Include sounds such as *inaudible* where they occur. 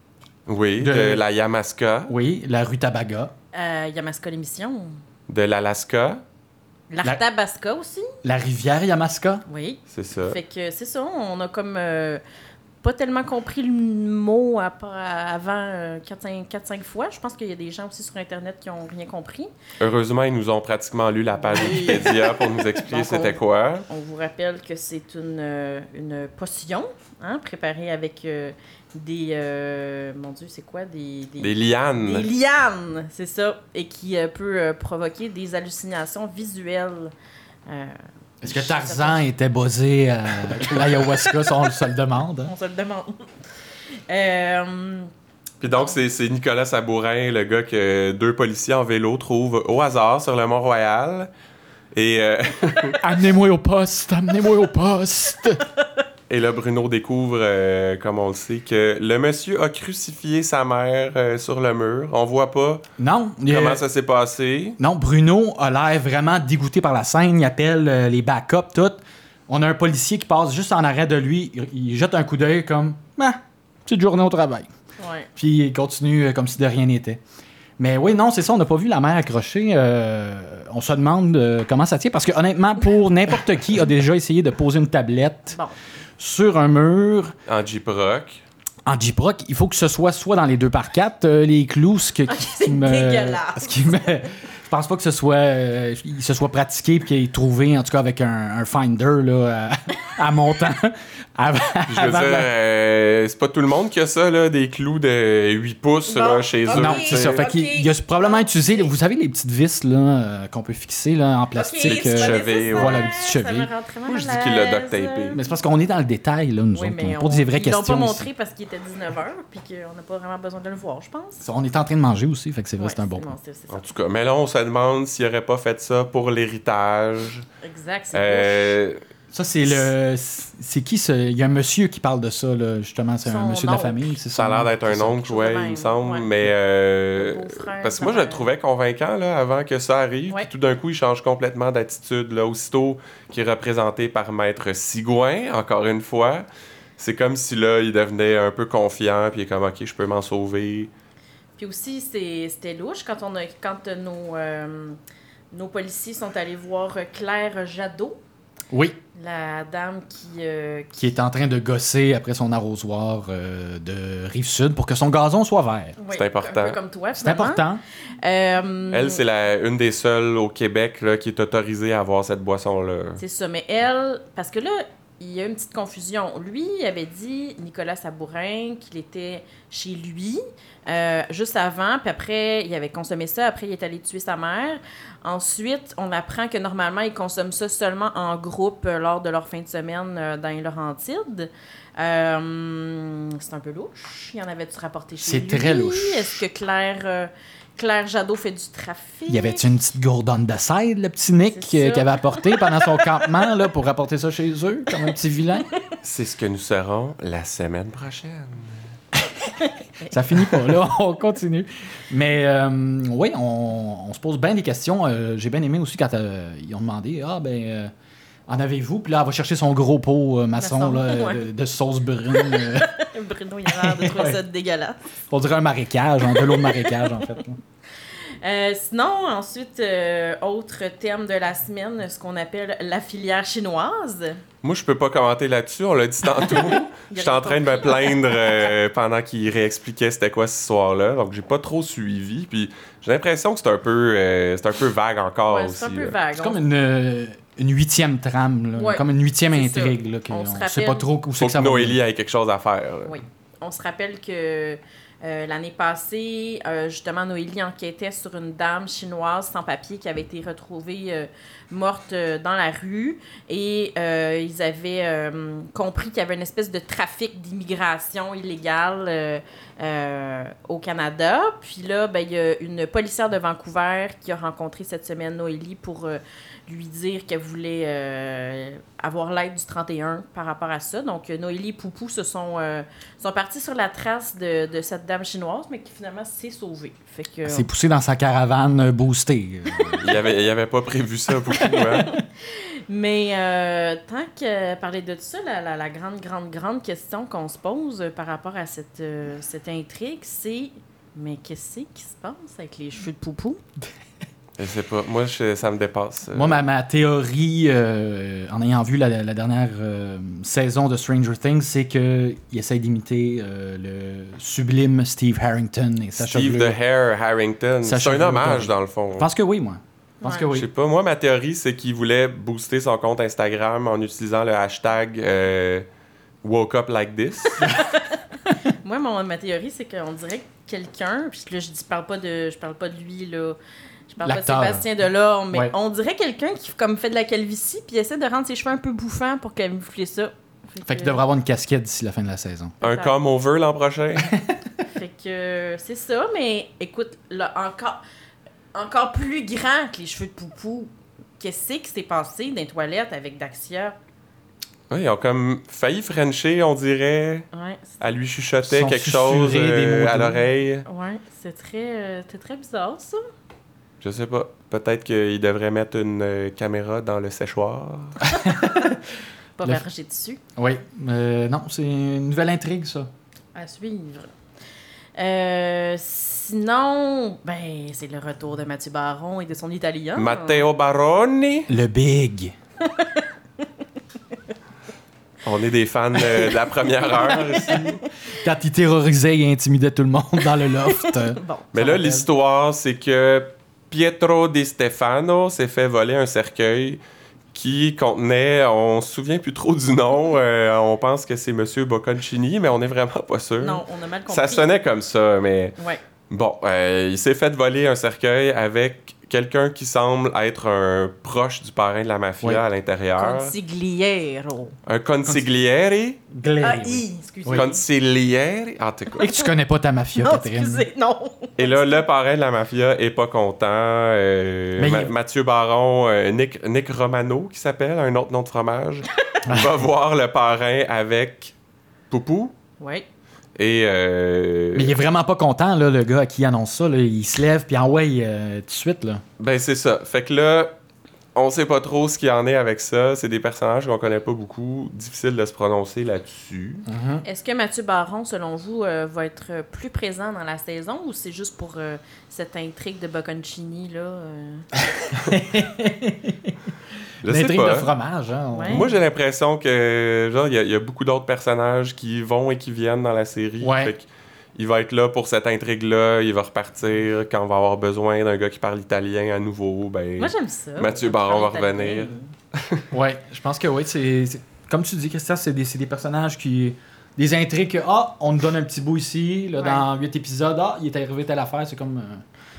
Oui, De- de, la Yamaska, oui, la Rutabaga, Euh, Yamaska, l'émission. de l'Alaska, L'Arthabasca aussi. la rivière Yamaska. Oui. c'est ça. Fait que c'est ça, on a comme euh, pas tellement compris le mot à part- à- avant euh, 4-5 fois. Je pense qu'il y a des gens aussi sur Internet qui ont rien compris. Heureusement, ils nous ont pratiquement lu la page Wikipédia pour *laughs* nous expliquer Donc, c'était on- quoi. On vous rappelle que c'est une, euh, une potion hein, préparée avec euh, des... euh, mon Dieu, c'est quoi? Des, des- Des lianes. des lianes, c'est ça. Et qui euh, peut euh, provoquer des hallucinations visuelles. Euh, Est-ce que Tarzan était basé à l'ayahuasca, si on se le demande? hein? on se le demande. *laughs* Euh, Puis donc, c'est c'est Nicolas Sabourin, le gars que deux policiers en vélo trouvent au hasard sur le Mont-Royal. Et euh, Amenez-moi au poste, amenez-moi au poste. Et là, Bruno découvre, euh, comme on le sait, que le monsieur a crucifié sa mère euh, sur le mur. On voit pas Non, il- comment ça s'est passé. non, Bruno a l'air vraiment dégoûté par la scène. Il appelle euh, les backups, tout. On a un policier qui passe juste en arrêt de lui. Il, il jette un coup d'œil comme Ah, petite journée au travail. Ouais. Puis il continue euh, comme si de rien n'était. Mais oui, non, c'est ça, on n'a pas vu la mère accrochée. euh, on se demande euh, comment ça tient. Parce que honnêtement, pour n'importe qui a déjà essayé de poser une tablette Bon. sur un mur En Jeep Rock. en Jeep Rock, il faut que ce soit soit dans les deux par quatre, euh, les clous, ce que, c'est dégueulasse. ce qui me- je pense pas que ce soit, euh, il se soit pratiqué et qu'il ait trouvé, en tout cas avec un, un finder là, à, à montant. *laughs* avant- Puis Je veux *laughs* avant dire, la- euh, c'est pas tout le monde qui a ça, là, des clous de 8 pouces Bon, là, chez ok. eux. Non, tu c'est sais. ça. Fait qu'il il a probablement utilisé, vous savez, les petites vis là, euh, qu'on peut fixer là, en plastique. les petites euh, chevilles, ouais. Voilà, les petites chevilles. Moi, je dis qu'il l'a duct-tapé. mais c'est parce qu'on est dans le détail, là, nous Oui, autres. mais pour des vraies ils l'ont questions. pas ici. montré parce qu'il était 19h puis qu'on n'a pas vraiment besoin de le voir, je pense. On est en train de manger aussi, fait que c'est vrai, Ouais, c'est un bon point. c'est- c'est En ça. tout cas, mais là, on se demande s'il aurait pas fait ça pour l'héritage. Exact, c'est Euh, Ça, c'est le. C'est qui ce. Il y a un monsieur qui parle de ça, là, justement. C'est un Son monsieur de la oncle. famille, c'est ça a l'air d'être un oncle, chose de ouais, même, il me semble. ouais. Mais. euh, Le beau-frère, parce que moi, je ça, le trouvais convaincant, là, avant que ça arrive. Ouais. Puis tout d'un coup, il change complètement d'attitude, là. Aussitôt qu'il est représenté par Maître Sigouin, encore une fois. C'est comme si, là, il devenait un peu confiant, puis il est comme, OK, je peux m'en sauver. Puis aussi, c'est- c'était louche quand, on a, quand euh, nos, euh, nos policiers sont allés voir euh, Claire Jadot, Oui, la dame qui, euh, qui est en train de gosser après son arrosoir euh, de Rive-Sud pour que son gazon soit vert. ouais, C'est important. Un peu comme toi, C'est finalement. important. Euh, Elle, c'est la, une des seules au Québec là, qui est autorisée à avoir cette boisson-là. C'est ça, mais elle, parce que là, il y a une petite confusion. Lui il avait dit, Nicolas Sabourin, qu'il était chez lui euh, juste avant, puis après, il avait consommé ça, après, il est allé tuer sa mère. Ensuite, on apprend que normalement, ils consomment ça seulement en groupe euh, lors de leur fin de semaine euh, dans les Laurentides. Euh, c'est un peu louche. Il y en avait-tu rapporté chez C'est lui? très louche. Est-ce que Claire, euh, Claire Jadot fait du trafic? Il y avait une petite gourde on the side, le petit Nick, C'est euh, ça. qu'il avait apporté pendant son campement là, pour apporter ça chez eux, comme un petit vilain. C'est ce que nous serons la semaine prochaine. Ça finit pas, là, *laughs* on continue. Mais euh, oui, on, on se pose bien des questions. Euh, J'ai bien aimé aussi quand euh, ils ont demandé Ah, ben, euh, en avez-vous Puis là, elle va chercher son gros pot euh, Maçon, maçon, là, *laughs* ouais. de, de sauce brune. euh, *laughs* Bruno, il a l'air de trouver ça dégueulasse. on dirait un marécage, hein, de l'eau de marécage, en fait. là. Euh, sinon, ensuite, euh, autre thème de la semaine, ce qu'on appelle la filière chinoise. Moi, je peux pas commenter là-dessus, on l'a dit *laughs* tantôt. J'étais en train de me plaindre euh, pendant qu'il réexpliquait c'était quoi ce soir-là, donc j'ai pas trop suivi. Puis j'ai l'impression que c'est un peu, euh, c'est un peu vague encore Ouais, aussi. c'est un peu là. vague. C'est comme une, euh, une huitième trame, là, Ouais. comme une huitième C'est ça. intrigue. Là, que On se on sait rappelle- pas trop où Faut c'est que que ça va. Noélie ait quelque chose à faire. là. Oui. On se rappelle que euh, l'année passée, euh, justement, Noélie enquêtait sur une dame chinoise sans papier qui avait été retrouvée euh, morte euh, dans la rue. Et euh, ils avaient euh, compris qu'il y avait une espèce de trafic d'immigration illégale euh, euh, au Canada. Puis là, ben, il y a une policière de Vancouver qui a rencontré cette semaine Noélie pour euh, lui dire qu'elle voulait euh, avoir l'aide du 31 par rapport à ça. Donc, euh, Noélie et Poupou se sont, euh, sont partis sur la trace de, de cette dame chinoise, mais qui finalement s'est sauvée. Fait que, C'est poussé dans sa caravane euh, boostée. euh. Il, avait, il avait pas prévu ça beaucoup. Hein? Mais euh, tant que parler de ça, la, la- la grande, grande, grande question qu'on se pose euh, par rapport à cette, euh, cette intrigue, c'est mais qu'est-ce qui se passe avec les cheveux de Poupou? Je sais pas. Moi, je- ça me dépasse. euh. Moi, ma, ma théorie, euh, en ayant vu la, la dernière euh, saison de Stranger Things, c'est qu'il essaye d'imiter euh, le sublime Steve Harrington et sa Steve chevelure. the Hair Harrington. Sa C'est un chevelure hommage dorée. dans le fond. Je pense que oui, moi. Je pense Ouais. que Je sais oui. pas, moi, ma théorie, c'est qu'il voulait booster son compte Instagram en utilisant le hashtag euh, woke up like *laughs* this. Moi, mon, ma théorie, c'est qu'on dirait que quelqu'un, puis là, je dis, je parle pas de, je parle pas de lui, là. Je parle pas de L'acteur. Sébastien Delorme, mais Ouais. on dirait quelqu'un qui comme fait de la calvitie puis essaie de rendre ses cheveux un peu bouffants pour camoufler ça. Fait qu'il devrait avoir une casquette d'ici la fin de la saison. un Peut-être. come over l'an prochain. Fait que euh, c'est ça, mais écoute, là, encore, encore plus grand que les cheveux de Poupou, qu'est-ce que s'est passé dans les toilettes avec Daxia? Ouais, ils ont comme failli frencher, on dirait. Ouais, c'est- Elle lui chuchotait Ils sont quelque chose susurrés des euh, mots à doux. l'oreille. ouais, c'est très, euh, c'est très bizarre, ça. Je sais pas. Peut-être qu'ils devraient mettre une euh, caméra dans le séchoir. Ah. Pas Le- marcher dessus. Oui. Euh, non, c'est une nouvelle intrigue, ça. À suivre. Euh, sinon, ben, c'est le retour de Mathieu Baron et de son italien. Matteo Baroni. Le Big. On est des fans euh, de la première *laughs* heure ici. Quand il terrorisait et intimidait tout le monde dans le loft. *laughs* Bon. Mais là, l'histoire, c'est que Pietro Di Stefano s'est fait voler un cercueil qui contenait, on se souvient plus trop du nom, euh, on pense que c'est Monsieur Bocconcini, mais on n'est vraiment pas sûr. Non, on a mal compris. Ça sonnait comme ça, mais Ouais. bon, euh, il s'est fait voler un cercueil avec quelqu'un qui semble être un proche du parrain de la mafia Oui. à l'intérieur. Consigliero. Un consigliere? Ah, i, excusez. Consigliere? Ah, t'es quoi? Et que tu connais pas ta mafia, Non, Catherine. excusez, non. Et là, le parrain de la mafia est pas content. euh, Mais Ma- il- Mathieu Baron, euh, Nick, Nick Romano, qui s'appelle, un autre nom de *laughs* fromage, va voir le parrain avec Poupou. Ouais. Et euh, Mais il est vraiment pas content, là, le gars à qui il annonce ça. là. Il se lève, puis envoie euh, tout de suite. Là. ben c'est ça. Fait que là, on sait pas trop ce qu'il y en est avec ça. C'est des personnages qu'on connaît pas beaucoup. Difficile de se prononcer là-dessus. Est-ce que Mathieu Baron, selon vous, euh, va être euh, plus présent dans la saison ou c'est juste pour euh, cette intrigue de Bocconcini, là? euh? Je sais L'intrigue pas. de fromage. Hein, on- Ouais. Moi, j'ai l'impression que genre il y, a- il y a beaucoup d'autres personnages qui vont et qui viennent dans la série. Ouais. Fait que il va être là pour cette intrigue-là, il va repartir quand on va avoir besoin d'un gars qui parle italien à nouveau. Ben, Moi, j'aime ça. Mathieu Baron va Parler revenir. italien. Ouais, je pense que oui. C'est, c'est- comme tu dis, Christian, c'est des, c'est des personnages qui. Des intrigues que, ah, on nous donne un petit bout ici, là, Ouais. dans huit épisodes, ah, il est arrivé telle affaire, c'est comme. euh,